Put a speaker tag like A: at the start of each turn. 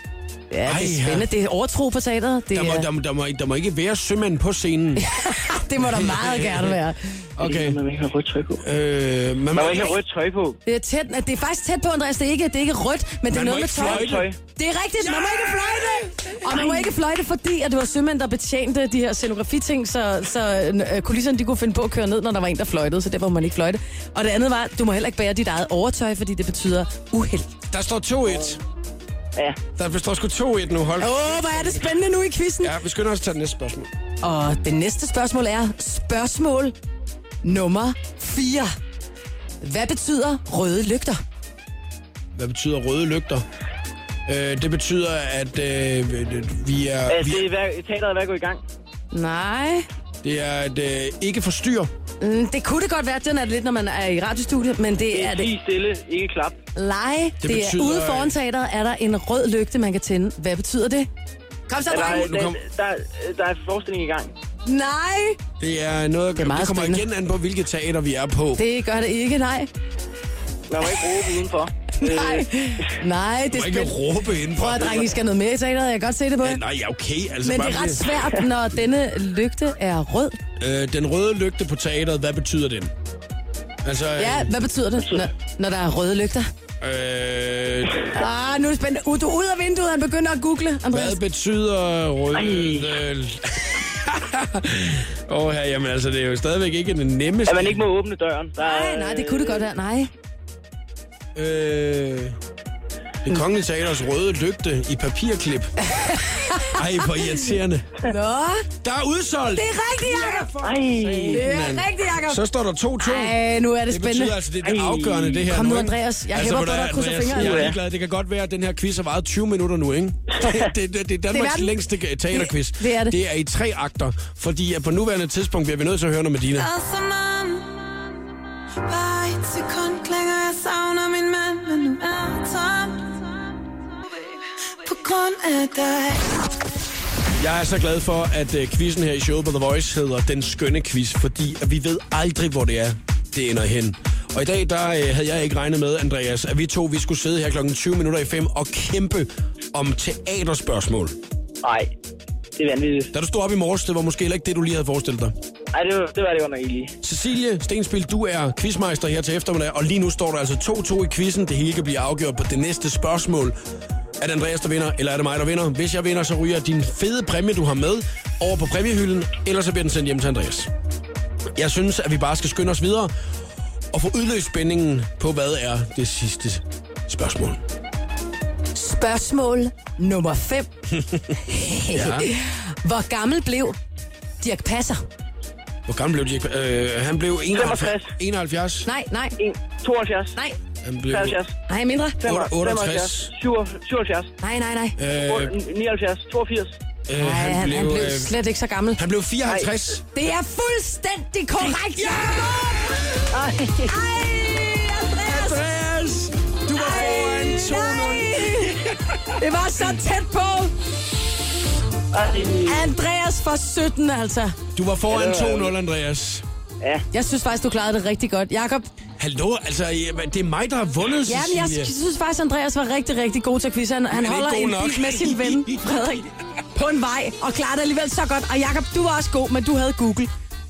A: Ja,
B: Ej,
A: det
B: ja.
A: er spændende. Det er overtro på teateret. Det,
B: Der, må, der,
A: er, Ah,
B: må, der, må, der må ikke være sømænd på scenen.
A: det må der meget gerne være.
B: Okay.
C: Man må ikke have rødt tøj på.
B: Øh, man,
C: Man
B: må
C: må ikke have rødt tøj på.
A: Det er, tæt, det er faktisk tæt på, Andreas. Det er ikke, det er ikke rødt, men det er
B: Man må
A: noget med
B: ikke
A: tøj.
B: fløjte.
C: Tøj.
A: Det er rigtigt. Man må ikke fløjte. Og man må ikke fløjte, fordi at det var sømænd, der betjente de her scenografiting, så, så øh, kulisserne de kunne finde på at køre ned, når der var en, der fløjtede, så der var man ikke fløjte. Og det andet var, du må heller ikke bære dit eget overtøj, fordi det betyder uheld.
B: Der står 2-1.
C: Ja.
B: Der består sgu to i et nu, hold.
A: Åh, oh, hvor er det spændende nu i quizzen.
B: Ja, vi skynder os til det næste spørgsmål.
A: Og det næste spørgsmål er spørgsmål nummer 4. Hvad betyder røde lygter?
B: Hvad betyder røde lygter? Øh, det betyder, at øh, vi er...
C: Øh,
B: Vi
C: det
B: er
C: er hver, teateret er ved at gå i gang.
A: Nej.
B: det er at øh, ikke forstyrre.
A: Mm, det kunne det godt være, den er det lidt, når man er i radiostudiet, men det er det
C: Lige stille, ikke klap.
A: Lege. Det, det er
B: betyder,
A: ude foran
B: øh,
A: teateret, er der en rød lygte, man kan tænde. Hvad betyder det? Kom så,
C: Der,
A: drenge.
C: er,
B: nu
C: Altså, der,
B: kom-
C: der, der, er forestilling i gang.
A: Nej,
B: Det er noget, det,
A: meget
B: det kommer
A: spændende.
B: igen an på, hvilket teater vi er på. Det
A: det gør det ikke, nej.
C: Man må ikke råbe udenfor.
A: Nej,
C: Øh,
A: nej det
B: Øh. du må
A: er
B: ikke
A: spændende.
B: råbe indenfor.
A: Prøv at drenge, I skal noget mere i teateret, jeg kan godt se det på
B: Ja,
A: jer.
B: nej, ja, okay. Altså,
A: Men
B: bare
A: det er ret
B: fordi-
A: svært, når denne lygte er rød.
B: Øh, den røde lygte på teateret, hvad betyder den? Altså,
A: Ja, hvad betyder det, når, når der er røde lygter?
B: øh,
A: Ah, nu er det spændende. Uh, du er ude af vinduet, han begynder at google, Andreas.
B: hvad betyder røde... Åh, oh, her, jamen altså, det er jo stadigvæk ikke den nemmeste...
C: At man ikke må åbne døren. Der er,
A: Nej, nej, det kunne det godt være. Nej.
B: Øh, det kongelige teaters røde lygte i papirklip. Ej, hvor irriterende.
A: Nå,
B: Der er udsolgt!
A: det er rigtigt, Jacob.
C: Ej,
A: Det er rigtigt, Jacob.
B: Så står der 2-2.
A: Ej, nu er det
B: Det
A: spændende.
B: betyder altså, det er det afgørende, det her.
A: Kom nu,
B: ikke? Altså,
A: Andreas. Jeg hæpper
B: ved du
A: på dig
B: hvad,
A: og krydser
B: Andreas,
A: fingre.
B: Jeg er glad. Det kan godt være, at den her quiz har varet 20 minutter nu, ikke? Det, det, det er Danmarks
A: verden.
B: det er længste teaterquiz.
A: Det- det er det.
B: Det er i tre akter, fordi at på nuværende tidspunkt bliver vi nødt til at høre noget med Dina.
D: Lad som om Bare et sekund klinger jeg savner min mand Men nu er jeg tomt På grund af dig
B: Jeg er så glad for, at øh, quizzen her i showet på The Voice hedder Den Skønne Quiz, fordi at vi ved aldrig, hvor det er, det ender hen. Og i dag, der øh, havde jeg ikke regnet med, Andreas, at vi to vi skulle sidde her klokken 20 minutter i 5 og kæmpe om teaterspørgsmål.
C: nej. Det er vanvittigt.
B: Da du stod op i morges, det var måske heller ikke det, du lige havde forestillet dig.
C: Ej, det, var- det var det godt nok ikke lige.
B: Cecilie Stenspil, du er quizmeister her til eftermiddag, og lige nu står der altså 2-2 i quizzen. Det hele kan blive afgjort på det næste spørgsmål. Er det Andreas, der vinder, eller er det mig, der vinder? Hvis jeg vinder, så ryger din fede præmie, du har med, over på præmiehylden, eller så bliver den sendt hjem til Andreas. Jeg synes, at vi bare skal skynde os videre og få udløst spændingen på, hvad er det sidste spørgsmål.
A: Spørgsmål nummer 5.
B: Ja.
A: Hvor gammel blev Dirk Passer?
B: Hvor gammel blev Dirk? Øh, han blev 71.
C: 65.
B: 71.
A: Nej, nej,
C: 1, 72,
A: nej.
B: Han blev
C: 73,
A: Nej, mindre.
B: 68.
C: 75, 77,
A: Nej, nej, nej.
B: Øh,
C: 79, 82.
B: øh,
A: Nej, han, han blev
B: øh,
A: slet ikke så gammel.
B: han blev 54.
A: Det er fuldstændig korrekt, Jacob!
C: Ej,
A: Ej, Andreas!
B: Andreas, du var foran 2-0.
A: Nej! Det var så tæt på!
C: ej.
A: Andreas for 17, altså.
B: Du var foran
C: Ja, det var
B: 2-0, Andreas.
A: Jeg synes faktisk, du klarede det rigtig godt. Jakob,
B: Hallo, altså, jamen, det er mig, der har vundet,
A: ja, men jeg
B: Cecilie.
A: synes faktisk, Andreas var rigtig, rigtig god til at quizze. Han, han
B: ikke
A: holder
B: god
A: en
B: nok.
A: bil med sin ven, Frederik, på en vej, og klarer det alligevel så godt. Og Jakob, du var også god, men du havde Google.